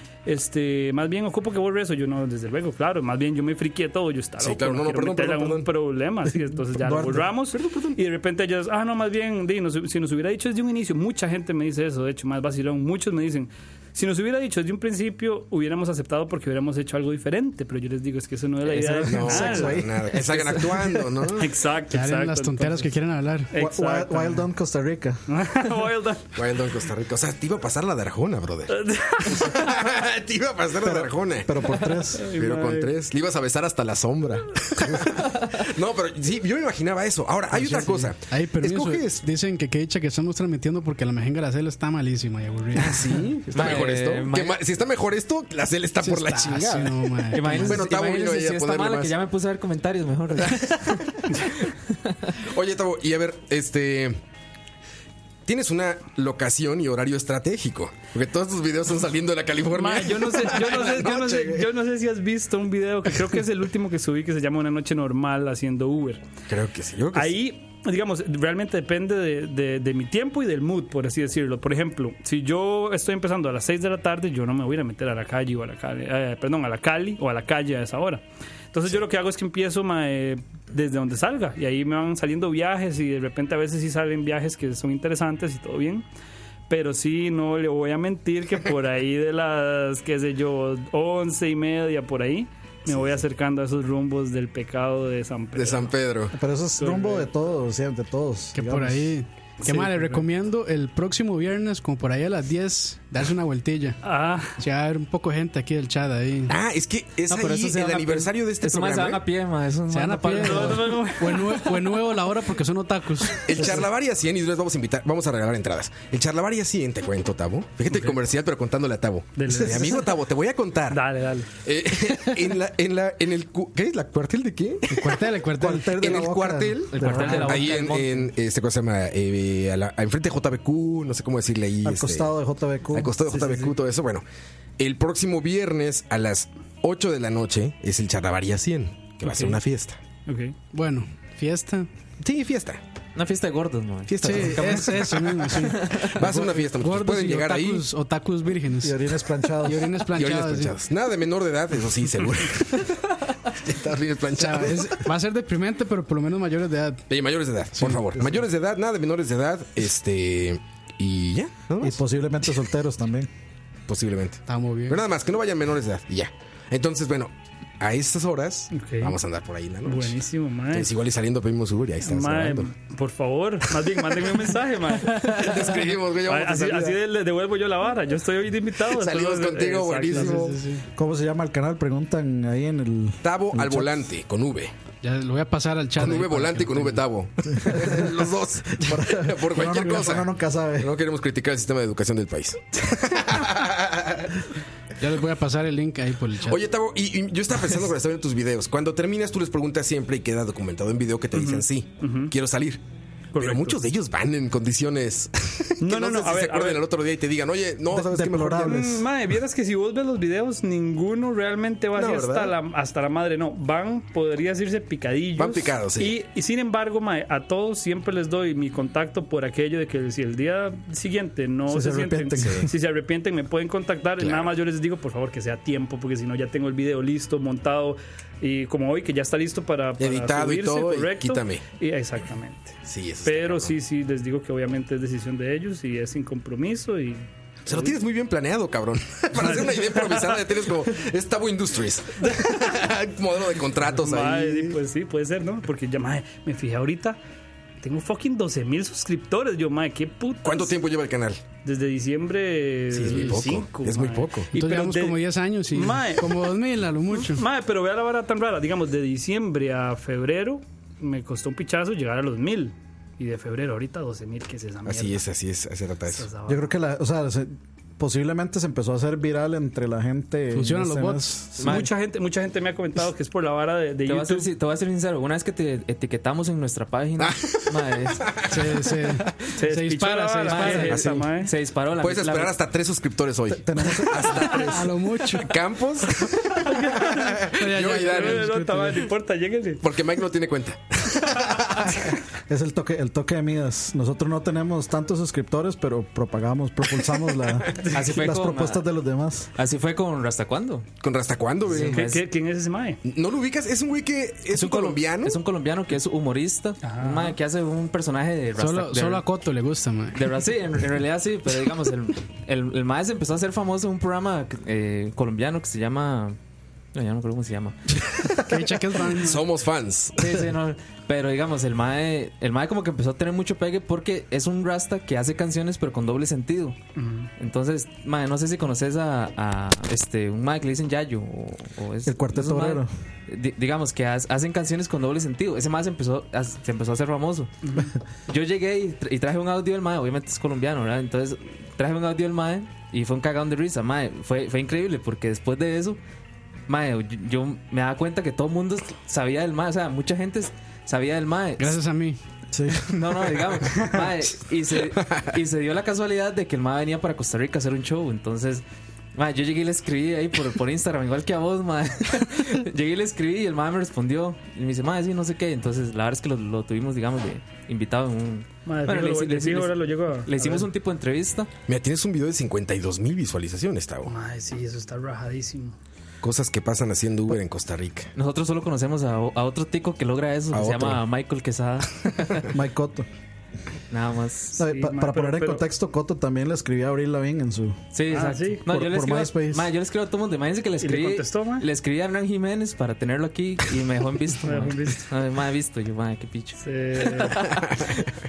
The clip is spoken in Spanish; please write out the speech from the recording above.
este, más bien ocupo que borre eso. Yo no, desde luego, claro, más bien yo me friqué todo, yo estaba Sí, loco, claro, no, no, quiero perdón, meterla perdón, en un problema, sí, entonces ya lo Duarte. borramos. Y de repente ellas, ah, no, más bien, di, nos- si nos hubiera dicho desde un inicio, mucha gente me dice eso, de hecho, más vacilón, muchos me dicen, si nos hubiera dicho desde un principio, hubiéramos aceptado porque hubiéramos hecho algo diferente, pero yo les digo, es que eso no es la idea. del No, final. para nada. Que salgan actuando, ¿no? Exacto, Que exacto. hagan las tonteras que quieran hablar. Wi- Wild, Exacto. Wild on Costa Rica. Wild on. Wild on Costa Rica. O sea, te iba a pasar la de Arjona, brother. te iba a pasar la de Arjona. Pero por tres. Pero con tres, le ibas a besar hasta la sombra. no, pero sí, yo me imaginaba eso. Ahora, hay otra cosa. Ay, pero Escoges. dicen que qué dicha que estamos transmitiendo porque la mejenga la cela está malísima y aburrida. Ah, Sí, está Ma- mejor eh, esto. ma- Que ma- si está mejor esto, la cel está por la Está chingada. así, no, man. Imagínense, Bueno, Tavo imagínense vino ahí a si está ponerle mala más. que ya me puse a ver comentarios mejor. Oye, Tavo, y a ver, este. Tienes una locación y horario estratégico. Porque todos tus videos son saliendo de la California. Ma, yo no sé, yo no sé, yo no sé, yo no sé si has visto un video que creo que es el último que subí que se llama Una noche normal haciendo Uber. Creo que sí. yo creo que Pues sí. Ahí, digamos, realmente depende de, de- de mi tiempo y del mood, por así decirlo. Por ejemplo, si yo estoy empezando a las 6 de la tarde, yo no me voy a ir a meter a la calle o a la calle, eh, perdón, a la Cali o a la calle a esa hora. Entonces yo lo que hago es que empiezo ma, eh, desde donde salga y ahí me van saliendo viajes y de repente a veces sí salen viajes que son interesantes y todo bien. Pero sí, no le voy a mentir que por ahí de las, qué sé yo, once y media, por ahí, me voy acercando a esos rumbos del pecado de San Pedro. De San Pedro. Pero eso es rumbo de todos, sí, de todos. Que digamos. por ahí. Que más, le recomiendo el próximo viernes, como por ahí a las 10, darse una vueltilla. Ah, Si va a haber un poco de gente aquí del chat ahí. Ah, es que es ahí el aniversario de este eso se van programa. a pie, ma, eso Se van a manda palo. pie. O en nue- o en nuevo la hora porque son otakus. El Charlavaria 100 y les vamos a invitar, vamos a regalar entradas. El Charlavaria 100, te cuento, Tavo. Fíjate el comercial, pero contándole a Tavo. Dele. Mi amigo Tavo, te voy a contar. dale, dale. Eh, en la, en la, en el cu- ¿qué es? ¿La cuartel de qué? El cuartel, el cuartel. Cuartel de en la el boca. cuartel, El cuartel Ah, de la boca ahí del en, monte. en, este ¿cómo se llama? Eh, a la- a enfrente de JBQ, no sé cómo decirle ahí. Al este, costado de JBQ. al costado de JBQ, todo eso. Bueno, el próximo viernes a las 8 de la noche es el Charlavaria 100, que va a ser Ok. una fiesta. Ok. Bueno, fiesta. Sí, fiesta. Una fiesta de gordos, ma. Fiesta. Sí, es eso mismo, sí. Va a ser una fiesta, muchachos. Gordos Pueden y llegar ahí. otakus, otakus vírgenes. Y orines planchados. Y orines Y orines planchadas. sí. planchadas. Nada de menor de edad, eso sí, seguro. Está orines O sea, planchados. es- va a ser deprimente, pero por lo menos mayores de edad. Eh, mayores de edad, por favor. Mayores de edad, nada de menores de edad. Este. Y ya, nada y más. posiblemente solteros también. Posiblemente. Estamos bien. Pero nada más, que no vayan menores de edad. Y ya. Entonces, bueno, a estas horas Ok. vamos a andar por ahí en la noche. Buenísimo, mae. Entonces, igual y saliendo pedimos Uber y ahí estamos Mae, grabando. por favor, más bien, mándenme un mensaje, mae. Te escribimos, güey. ya vamos a Así, salir. así de- le devuelvo yo la vara. Yo estoy hoy de invitado. Salimos entonces- contigo, Exacto. buenísimo. ¿Cómo se llama el canal? Preguntan ahí en el. Tavo en el al chat. volante, con V. Ya lo voy a pasar al chat. Con ahí V para volante que y con lo V Tavo. Los dos. Por Uno cualquier nunca- cosa. uno nunca sabe. No queremos criticar el sistema de educación del país. tengan. Ya les voy a pasar el link ahí por el chat. Oye, Tavo, y, y yo estaba pensando cuando estaba viendo tus videos. Cuando terminas, tú les preguntas siempre y queda documentado en video que te dicen sí, quiero salir. Correcto. Pero muchos de ellos van en condiciones que No, no, sé no, si a se ver, a acuerdan ver. el otro día y te digan, oye, no, De- ¿sabes qué? Mejor ya no". deplorables. Mm, Madre, vieras que si vos ves los videos, ninguno realmente va así No, hasta la, hasta la madre. No, van, podrías irse picadillos. Van picados, sí. Y, y sin embargo, mae, a todos siempre les doy mi contacto por aquello de que si el día siguiente no Si se, se sienten- arrepienten. si se arrepienten, me pueden contactar. Claro. Nada más yo les digo, por favor, que sea a tiempo, porque si no, ya tengo el video listo, montado. Y como hoy, que ya está listo para. para Editado y todo, y quítame. Y- exactamente. Sí, eso está Pero cabrón. sí, sí, les digo que obviamente es decisión de ellos y es sin compromiso y Se lo tienes muy bien planeado, cabrón. Para hacer una idea improvisada, ya tienes como es Tabo Industries. Modelo de contratos Mae, sí, ahí. pues sí, puede ser, ¿no? Porque ya, mae, me fijé ahorita. Tengo fucking 12 mil suscriptores. Yo, mae, qué puta. ¿Cuánto tiempo lleva el canal? Desde diciembre Sí, es muy poco, 5. es muy poco. Entonces llevamos como 10 años y Mae. como 2000 a lo mucho. Mae, pero vea la vara tan rara. Digamos, de diciembre a febrero me costó un pichazo llegar a los mil. Y de febrero ahorita 12 mil, que es esa mierda. Así es, así es, así trata Esa eso. es la Yo vara. creo que la, o sea, se- posiblemente se empezó a hacer viral entre la gente. Funcionan este mes. los bots. Mae, Mucha gente, mucha gente me ha comentado que es por la vara de, de te, voy a ser, YouTube. si- te voy a ser sincero, una vez que te etiquetamos en nuestra página, mae, es- Se, se- se despichó la dispara, se vara, dispara. mae, Ah, Así. esa, mae. se disparó la Puedes la- esperar hasta tres suscriptores hoy. Tenemos, A lo mucho. Campos, No, ya, Yo ya, y ya, Dani. ya, No, no, discúlpeme. no, mae, no importa, lléguenle. porque Mike no tiene cuenta. es el toque, el toque de Midas. Nosotros no tenemos tantos suscriptores, pero propagamos, propulsamos la- Así fue las con, propuestas ah. de los demás. Así fue con ¿Hasta cuándo? ¿Con hasta cuándo, güey? ¿Qué- qué- ¿Quién es ese mae? ¿No lo ubicas? Es un güey que es, un colo- colombiano. Es un colombiano que es humorista, un mae que hace un personaje de Rasta- Ah. Solo, de- solo a Coto le gusta, mae. De verdad, sí, en, en realidad sí, pero digamos, el, el, el maestro empezó a ser famoso en un programa eh, colombiano que se llama. No, ya no me acuerdo cómo se llama. Qué dicha que es fan, mae. Somos fans. Sí, sí, no. Pero digamos, el mae, el mae como que empezó a tener mucho pegue porque es un rasta que hace canciones pero con doble sentido. Entonces, mae, no sé si conoces a, a, este un mae que le dicen Yayo o, o es El Cuarteto esos mae, Obrero. di- digamos que haz- hacen canciones con doble sentido. Ese mae se empezó a, se empezó a hacer famoso. Yo llegué y, tra- y traje un audio del mae, obviamente es colombiano, ¿verdad? Entonces, traje un audio del mae y fue un cagón de risa, mae. Fue fue increíble porque después de eso Mae, yo, yo me daba cuenta que todo el mundo sabía del mae, o sea, mucha gente sabía del mae. Gracias a mí. Sí. No, no, digamos. mae, y, se, y se dio la casualidad de que el mae venía para Costa Rica a hacer un show, entonces... mae, yo llegué y le escribí ahí por, por Instagram, igual que a vos, mae. Llegué y le escribí y el mae me respondió. Y me dice, mae, sí, no sé qué. Entonces, la verdad es que lo, lo tuvimos, digamos, de invitado en un... Mae, Bueno, fijo, le hice- lo- le hice- fijo, le- ahora lo llego a- Le a hicimos ver. un tipo de entrevista. Mira, tienes un video de 52 mil visualizaciones, Tavo. Mae, sí, eso está rajadísimo. Cosas que pasan haciendo Uber en Costa Rica. Nosotros solo conocemos a, a otro tico que logra eso, A que se otro. llama Michael Quesada. Mike Cotto. Nada más. No, Sí, pa- ma, para pero- poner en pero- contexto, Cotto también le escribió a Abril Lavigne en su. Sí, Ah, exacto. sí. No, Por- yo le por escribo, MySpace. ma, yo le escribo a todo el mundo. Imagínense que le le escribí. contestó, ma? le escribí a Hernán Jiménez para tenerlo aquí y me dejó en visto. Me dejó ma. en visto. Ay, ma, visto. Yo, ma, qué picho. Sí, Sí,